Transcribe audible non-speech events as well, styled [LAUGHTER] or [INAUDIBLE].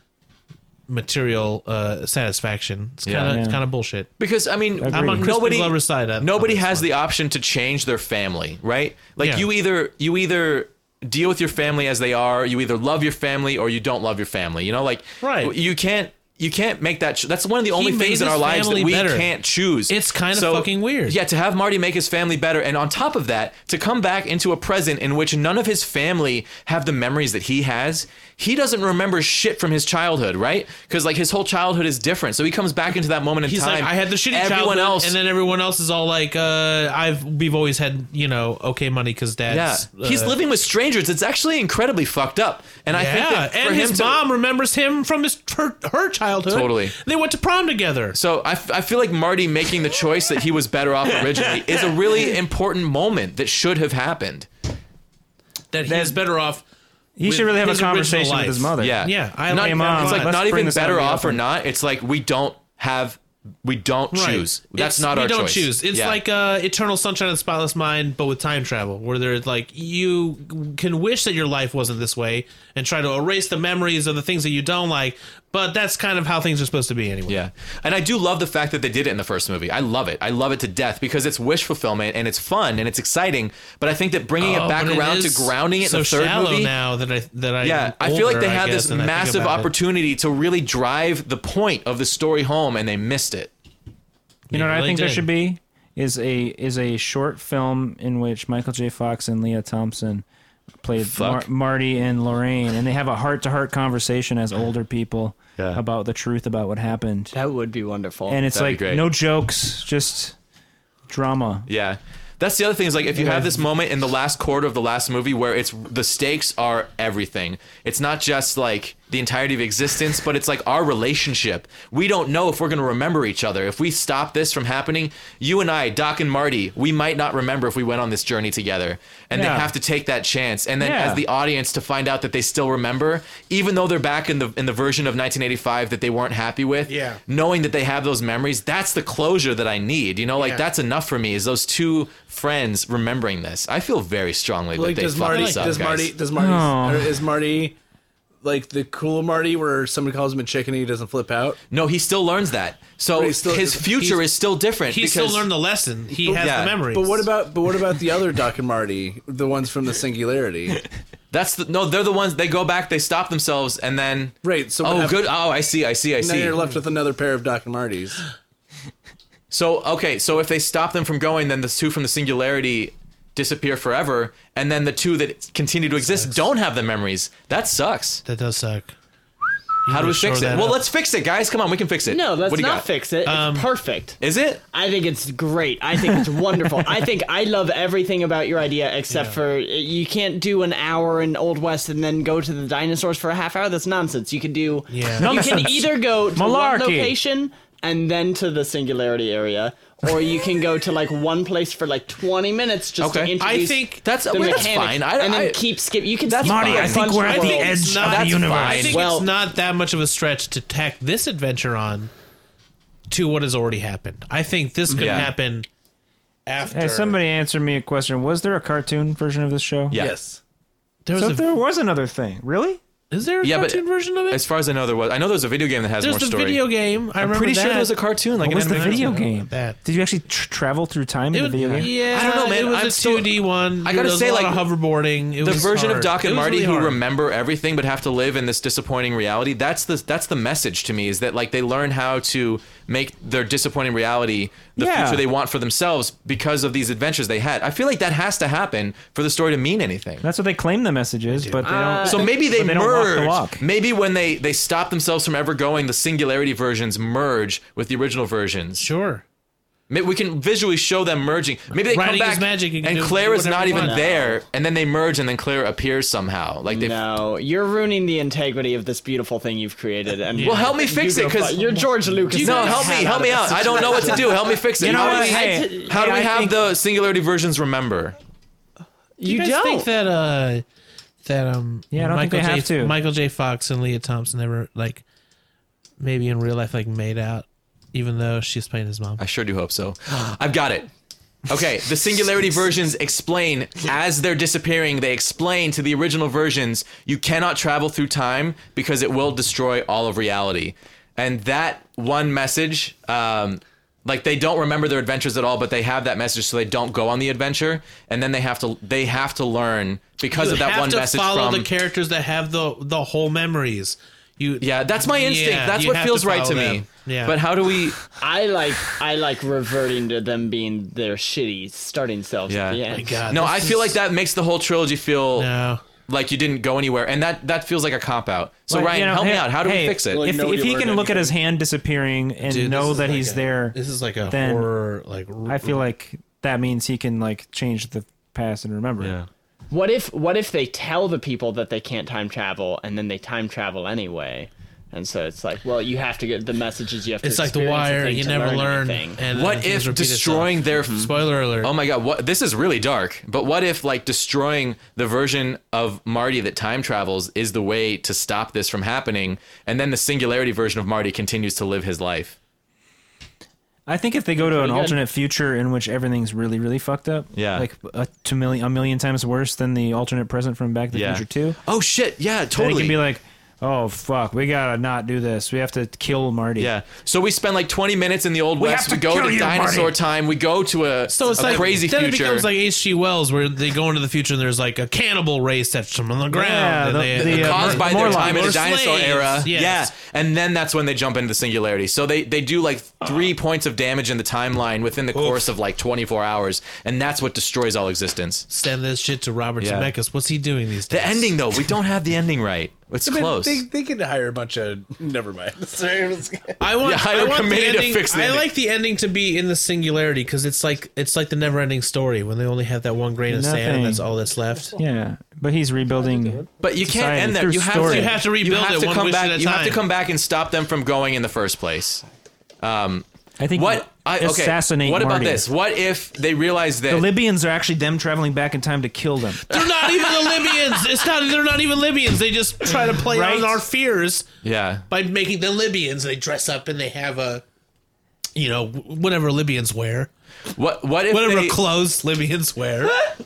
material uh, satisfaction it's kind of Yeah. it's kind of bullshit Because I mean, i'm on Agreed. Crispin nobody Glover's side of- nobody of this has one. the option to change their family, right? Like Yeah. you either you either deal with your family as they are, you either love your family or you don't love your family. You know, like Right. You can't you can't make that. Cho- That's one of the only made things in his our lives that family we better. can't choose. It's kinda fucking weird. Yeah, to have Marty make his family better, and on top of that, to come back into a present in which none of his family have the memories that he has. He doesn't remember shit from his childhood, right? Because like his whole childhood is different. So he comes back into that moment in he's time. like i had the shitty Everyone childhood," else, and then everyone else is all like uh i've we've always had you know okay money because Yeah, dad's uh, he's living with strangers. It's actually incredibly fucked up. And I think yeah, that for and him his to, mom remembers him from his her, her childhood. Totally. they went to prom together. So I, f- I feel like Marty making the choice that he was better [LAUGHS] off originally is a really important moment that should have happened. that he's better off He should really have a his original conversation with life. his mother. Yeah, Yeah, I not, like that It's a like lot. not Let's bring even this out better in the off or open. not. It's like we don't have, we don't Right. choose. That's It's- not we our don't choice. choose. It's Yeah. like uh, Eternal Sunshine of the Spotless Mind, but with time travel, where there's like you can wish that your life wasn't this way and try to erase the memories of the things that you don't like. But that's kind of how things are supposed to be anyway. Yeah. And I do love the fact that they did it in the first movie. I love it. I love it to death because it's wish fulfillment and it's fun and it's exciting. But I think that bringing Oh, it back but around is to grounding it so in the third shallow movie. now that I that I yeah, am I feel like older, they had guess, this and I think massive about it. opportunity to really drive the point of the story home and they missed it. You They know what I really think there did. should be is a is a short film in which Michael J. Fox and Leah Thompson played Mar- Fuck. Marty and Lorraine, and they have a heart to heart conversation as older people Yeah. about the truth about what happened. That would be wonderful. And it's That'd like be great. no jokes, just drama. Yeah. That's the other thing is like if you have this moment in the last quarter of the last movie where it's the stakes are everything. It's not just like the entirety of existence, but it's like our relationship. We don't know if we're going to remember each other. If we stop this from happening, you and I, Doc and Marty, we might not remember if we went on this journey together. And Yeah. they have to take that chance. And then Yeah. as the audience to find out that they still remember, even though they're back in the in the version of 1985 that they weren't happy with. Yeah. Knowing that they have those memories, that's the closure that I need. You know, like Yeah. that's enough for me. Is those two friends remembering this? I feel very strongly Like that they does fucked Marty? this up, does guys. Marty? Does No. Marty? Is Marty like the cool Marty where somebody calls him a chicken and he doesn't flip out? no, he still learns that. So But he still- his future he's- is still different. He because, still learned the lesson. He has yeah. the memories. But what about but what about the other Doc and Marty, the ones from the Singularity? That's the, no. They're the ones. They go back. They stop themselves, and then Right. So what Oh, hap- good. Oh, I see. I see. I Now see. you're left with another pair of Doc and Martys. So okay, so if they stop them from going, then the two from the singularity disappear forever, and then the two that continue to exist don't have the memories. That sucks. that does suck. How do we wanna shore fix it? that Well, up? let's fix it, guys. Come on, we can fix it. no, let's what do you not got? Um, fix it. it's perfect. Is it? I think it's great. I think it's wonderful. I think I love everything about your idea except for you can't do an hour in Old West and then go to the dinosaurs for a half hour. That's nonsense. You can do. Yeah. You can Nonsense. either go to one Malarkey. location and then to the singularity area, or you can go to like one place for like twenty minutes just to Okay. introduce. I think- That's- the well, that's mechanic, fine. I- and then I- keep skip. You can. That's skip Marty, a I think bunch we're of at the worlds. edge It's of the that's universe. fine. I think Well- it's not that much of a stretch to tack this adventure on to what has already happened. I think this could Yeah. happen after. Hey, somebody answer me a question. Was there a cartoon version of this show? Yeah. Yes. There was So a- if there was another thing, really? is there a Yeah, but- cartoon version of it? As far as I know, there was. I know there was a video game that has There's more the story. video game. I I'm remember pretty that. sure there was a cartoon like What an was the animated video cartoon. game? that. Did you actually tr- travel through time in It the was, video game? yeah, I don't know, man. It was I'm a still- 2D one. I gotta There was say, a lot like, of hoverboarding. It The was version hard. of Doc It and was Marty really who hard. remember everything but have to live in this disappointing reality. That's the that's the message to me is that like they learn how to make their disappointing reality the Yeah. future they want for themselves because of these adventures they had. I feel like that has to happen for the story to mean anything. That's what they claim the message is, but they don't. Uh, so maybe they, but they don't walk the merge. walk. Maybe when they they stop themselves from ever going, the singularity versions merge with the original versions. Sure. Maybe we can visually show them merging. Maybe they Writing come is back magic. You can and do Claire is whatever not you even want. there, and then they merge, and then Claire appears somehow. Like they. No, you're ruining the integrity of this beautiful thing you've created. And Well, help me fix You it, go because fu- you're George Lucas. no, help me, help me out. I don't know what to do. Help me fix it. You know how what? do we, Hey, how do we hey, I have think- the singularity versions remember? You, guys don't. think that uh that um Yeah, I don't think Michael they J have to. Michael J Fox and Leah Thompson never like maybe in real life like made out even though she's playing his mom. I sure do hope so. I've got it. Okay, the [LAUGHS] singularity versions explain as they're disappearing, they explain to the original versions you cannot travel through time because it will destroy all of reality. And that one message, um, like they don't remember their adventures at all, but they have that message, so they don't go on the adventure, and then they have to they have to learn because You of that have one to message follow from the characters that have the the whole memories. You yeah, that's my instinct. Yeah, that's you what have feels to right to follow me. them. Yeah. But how do [SIGHS] we? I like I like reverting to them being their shitty starting selves. Yeah. At the My end. God, no, this I feel is- like that makes the whole trilogy feel No. like you didn't go anywhere, and that that feels like a cop out. So Well, Ryan, you know, help me hey- out. How do hey, we fix it? if, nobody if he learned can look at his hand disappearing and Dude, this know is that like he's a- there, This is like a then- horror like I feel like that means he can like change the past and remember. Yeah. What if what if they tell the people that they can't time travel and then they time travel anyway? And so it's like, well, you have to get the messages. You have to. It's like The experience a Wire. thing You to never learn. anything. And What and things if repeat itself. destroying their Spoiler alert. Oh my god, what this is really dark. But what if like destroying the version of Marty that time travels is the way to stop this from happening and then the singularity version of Marty continues to live his life. I think if they go to an good. alternate future in which everything's really, really fucked up, Yeah. like a two million, a million times worse than the alternate present from Back to the Yeah. Future Two, Oh shit, yeah, then it totally. can be like, oh fuck, we gotta not do this. We have to kill Marty. yeah. So we spend like 20 minutes in the old west. have We to go kill to you, dinosaur Marty. time. We go to a, So it's a like crazy then future. it becomes like H.G. Wells, where they go into the future and there's like a cannibal race that's from the ground. Yeah, and the- they, the, uh, caused by their Morlocks. time in the Or dinosaur slaves, era. yes. Yeah. And then that's when they jump into the singularity. So they, they do like three points of damage in the timeline within the course of like 24 hours. And that's what destroys all existence. send this shit to Robert Yeah. Zemeckis. What's he doing these days? The ending, though, we don't have the ending right. It's I mean, close. They, they could hire a bunch of. Never mind. [LAUGHS] Sorry, I want, Yeah, hire I want the committee to ending. fix the I ending. like the ending to be in the singularity because it's like it's like the never-ending story when they only have that one grain of sand Nothing. and that's all that's left. yeah. But he's rebuilding. but you can't Society end there. through You have, story. to, You have to rebuild you have it to one come wish back. at a you have to time. come back and stop them from going in the first place. I think What? I, okay. assassinate. what about Marty. this? What if they realize that The Libyans are actually them traveling back in time to kill [LAUGHS] them. They're not even the Libyans. It's not. They're not even Libyans. They just try to play Right? on our fears Yeah. by making the Libyans. They dress up and they have a, you know, whatever Libyans wear, What what if whatever they, clothes [LAUGHS] Libyans wear.